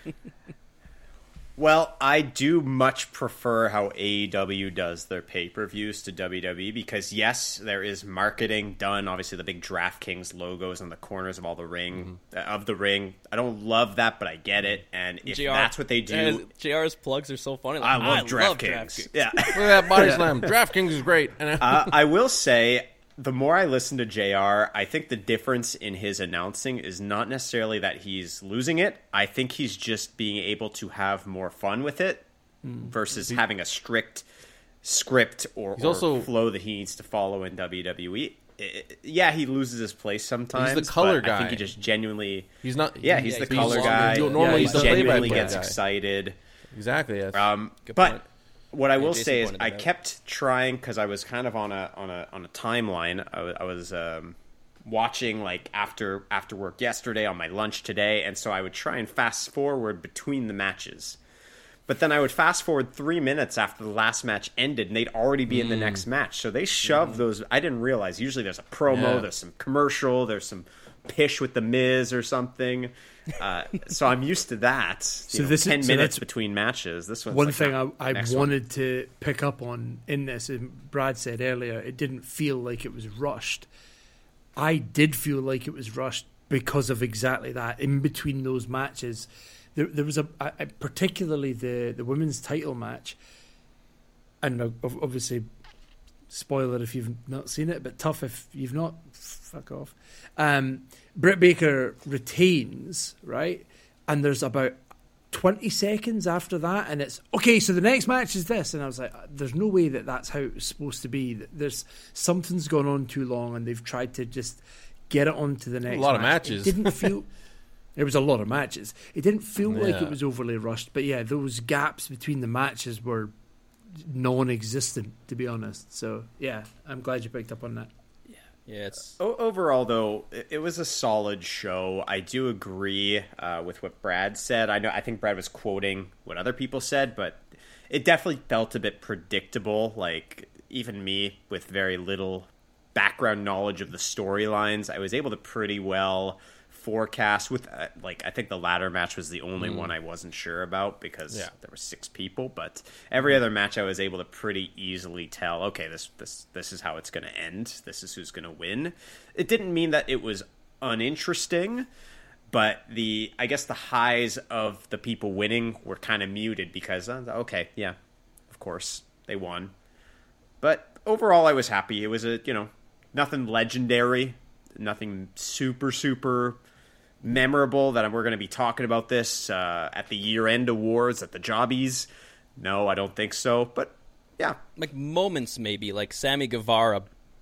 Well, I do much prefer how AEW does their pay per views to WWE because, yes, there is marketing done. Obviously, the big DraftKings logos on the corners of all the ring uh, of the ring. I don't love that, but I get it. And if JR that's what they do, JR's plugs are so funny. Like, I love DraftKings. DraftKings. Yeah. Look at that body slam. DraftKings is great. Uh, I will say, the more I listen to JR, I think the difference in his announcing is not necessarily that he's losing it. I think he's just being able to have more fun with it versus having a strict script or, or also- flow that he needs to follow in WWE. I- I- yeah, he loses his place sometimes. He's the color but I think he just genuinely. he's not. Yeah, he's the he's color longer. guy. Normally Yeah, he he's the genuinely gets guy. excited. Exactly. That's, Um, Good but point. What I will say is, I kept trying because I was kind of on a on a on a timeline. I was um, watching like after after work yesterday on my lunch today, and so I would try and fast forward between the matches. But then I would fast forward three minutes after the last match ended, and they'd already be in the next match. So they shoved those. I didn't realize. Usually, there's a promo, Yeah. there's some commercial, there's some pish with the Miz or something. Uh, so I'm used to that. So this is- ten so minutes between matches. This one's One like, thing I, I next one. wanted to pick up on in this, and Brad said earlier, it didn't feel like it was rushed. I did feel like it was rushed because of exactly that. In between those matches, there, there was a, a particularly the the women's title match, and ob- obviously, spoiler if you've not seen it, but tough if you've not. Fuck off. Um, Britt Baker retains right, and there's about 20 seconds after that and it's okay so the next match is this. And i was like uh, there's no way that that's how it's supposed to be. There's something's gone on too long and they've tried to just get it on to the next A lot of matches. it didn't feel it was a lot of matches. It didn't feel like it was overly rushed but yeah those gaps between the matches were non-existent to be honest. So yeah i'm glad you picked up on that Yeah, it's O- overall, though, it, it was a solid show. I do agree uh, with what Brad said. I know. I think Brad was quoting what other people said, but it definitely felt a bit predictable. Like even me, with very little background knowledge of the storylines, I was able to pretty well forecast. With uh, like, I think the ladder match was the only one I wasn't sure about because Yeah. there were six people. But every other match, I was able to pretty easily tell. Okay, this this this is how it's going to end. This is who's going to win. It didn't mean that it was uninteresting, but the I guess the highs of the people winning were kind of muted because uh, okay, yeah, of course they won. But overall, I was happy. It was a you know nothing legendary. nothing super super memorable that we're going to be talking about this uh, at the year end awards at the Jobbies. No, I don't think so. But yeah, like moments maybe, like Sammy Guevara